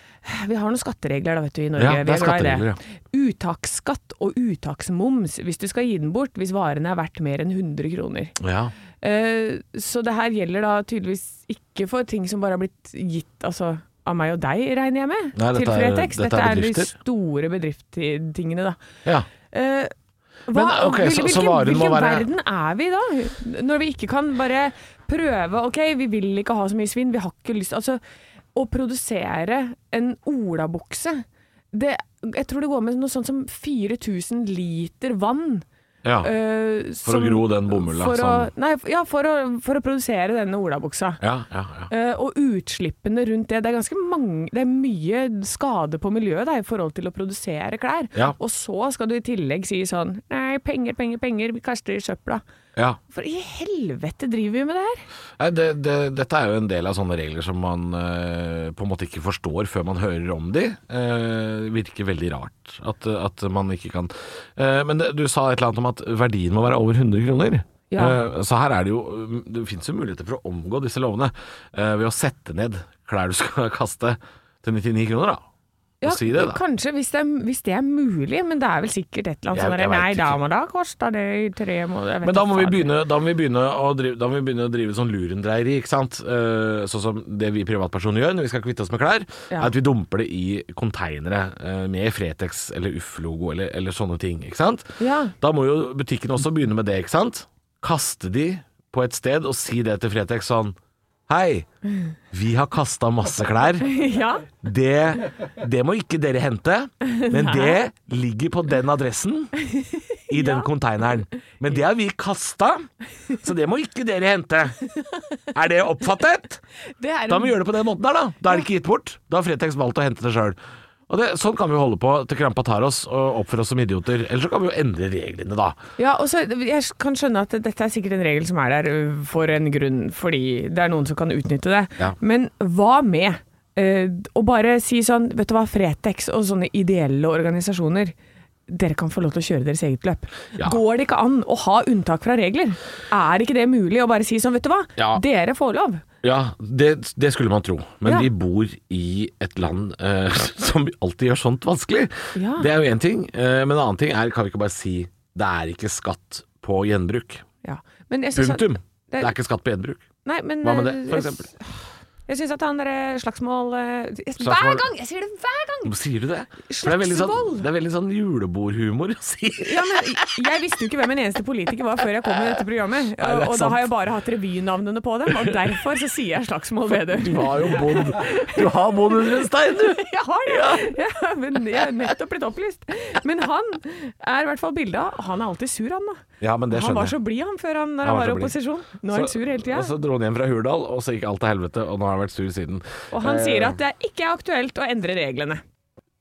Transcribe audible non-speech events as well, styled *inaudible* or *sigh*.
vi har noen skatteregler da, vet du, i Norge. Ja, det Vi glad er i skatteregler, Uttaksskatt og uttaksmoms hvis du skal gi den bort hvis varene er verdt mer enn 100 kroner. ja. Eh, så det her gjelder da tydeligvis ikke for ting som bare har blitt gitt altså, av meg og deg, regner jeg med, Nei, dette til er- Fretex. dette er Dette er, de bedrifter. store bedriftstingene, da. ja. Eh, hva, Men, ok, hvil- så- hvilken så varen må hvilken være- verden er vi i da? Når vi ikke kan bare prøve Ok, vi vil ikke ha så mye svinn, vi har ikke lyst Altså, å produsere en olabukse det, jeg tror det går med noe sånt som 4000 liter vann. Ja. øh, For å gro den bomulla For å, som- nei, ja, for å, for å produsere denne olabuksa. ja, ja, ja. Eh, og utslippene rundt det. Det er ganske mange, det er mye skade på miljøet da, i forhold til å produsere klær. Ja. Og så skal du i tillegg si sånn Nei, penger, penger, penger. Vi kaster det i søpla. ja. For i helvete driver vi med det her? Nei, det, det, dette er jo en del av sånne regler som man eh, på en måte ikke forstår før man hører om de. Eh, virker veldig rart at, at man ikke kan eh, Men det, du sa et eller annet om at verdien må være over 100 kroner. Ja. Eh, så her er det jo Det fins jo muligheter for å omgå disse lovene eh, ved å sette ned klær du skal *laughs* kaste til 99 kroner, da. Og si det, da. Kanskje, hvis det, er, hvis det er mulig, men det er vel sikkert et eller annet Jeg- sånn jeg der, vet Nei, ikke. da må da kosta det i tre måneder. jeg vet Men da må, vi ikke. begynne, da, må vi begynne å drive, da må vi begynne å drive sånn lurendreieri, ikke sant? Eh, sånn som det vi privatpersoner gjør når vi skal kvitte oss med klær. Ja. er At vi dumper det i konteinere eh, med Fretex eller UF-logo eller, eller sånne ting, ikke sant? Ja. Da må jo butikken også begynne med det, ikke sant? Kaste de på et sted og si det til Fretex sånn Hei, vi har kasta masse klær. *laughs* ja. Det, det må ikke dere hente, men det ligger på den adressen i den konteineren. Men det har vi kasta, så det må ikke dere hente. Er det oppfattet? Det er Da må vi gjøre det på den måten der, da. Da er det ikke gitt bort. Da har Fretex valgt å hente det sjøl. Sånn kan vi jo holde på til krampa tar oss og oppføre oss som idioter. Eller så kan vi jo endre reglene, da. Ja, og så Jeg kan skjønne at dette er sikkert en regel som er der ø, for en grunn, fordi det er noen som kan utnytte det. Ja. Men hva med ø, å bare si sånn Vet du hva, Fretex og sånne ideelle organisasjoner dere kan få lov til å kjøre deres eget løp. Ja. Går det ikke an å ha unntak fra regler? Er ikke det mulig å bare si sånn, vet du hva, Ja. dere får lov. Ja, det, det skulle man tro. Men Ja. vi bor i et land eh, *laughs* som alltid gjør sånt vanskelig. Ja. Det er jo én ting. eh, men en annen ting er, kan vi ikke bare si det er ikke skatt på gjenbruk? Ja. Men jeg synes at- Punktum. Altså, det- Det er ikke skatt på gjenbruk. Nei, men, Hva med det, ø, for jeg- eksempel? Jeg syns at han derre slagsmål, ø, jeg- Slagsmål. Hver gang! Jeg sier det hver gang! Sier du det? For det er veldig sånn, Slagsvold. det er veldig sånn julebordhumor å si. Ja, men jeg visste jo ikke hvem en eneste politiker var før jeg kom i dette programmet. Nei, det er og da sant. har jeg bare hatt revynavnene på dem, og derfor så sier jeg Slagsmål Du Vedum. har jo bodd Du har bodd under en stein, du! *laughs* Jeg har det! Ja, men jeg er nettopp blitt opplyst. Men han er i hvert fall bildet av Han er alltid sur, han da. Ja, men det Han var skjønner så jeg. blid, han, før han, når Han han var var i så blid. opposisjon. Nå er han Så- sur hele Og tida. så dro han hjem fra Hurdal, og så gikk alt til helvete, og nå har han vært sur siden. Og Eh. han sier at det ikke er aktuelt å endre reglene.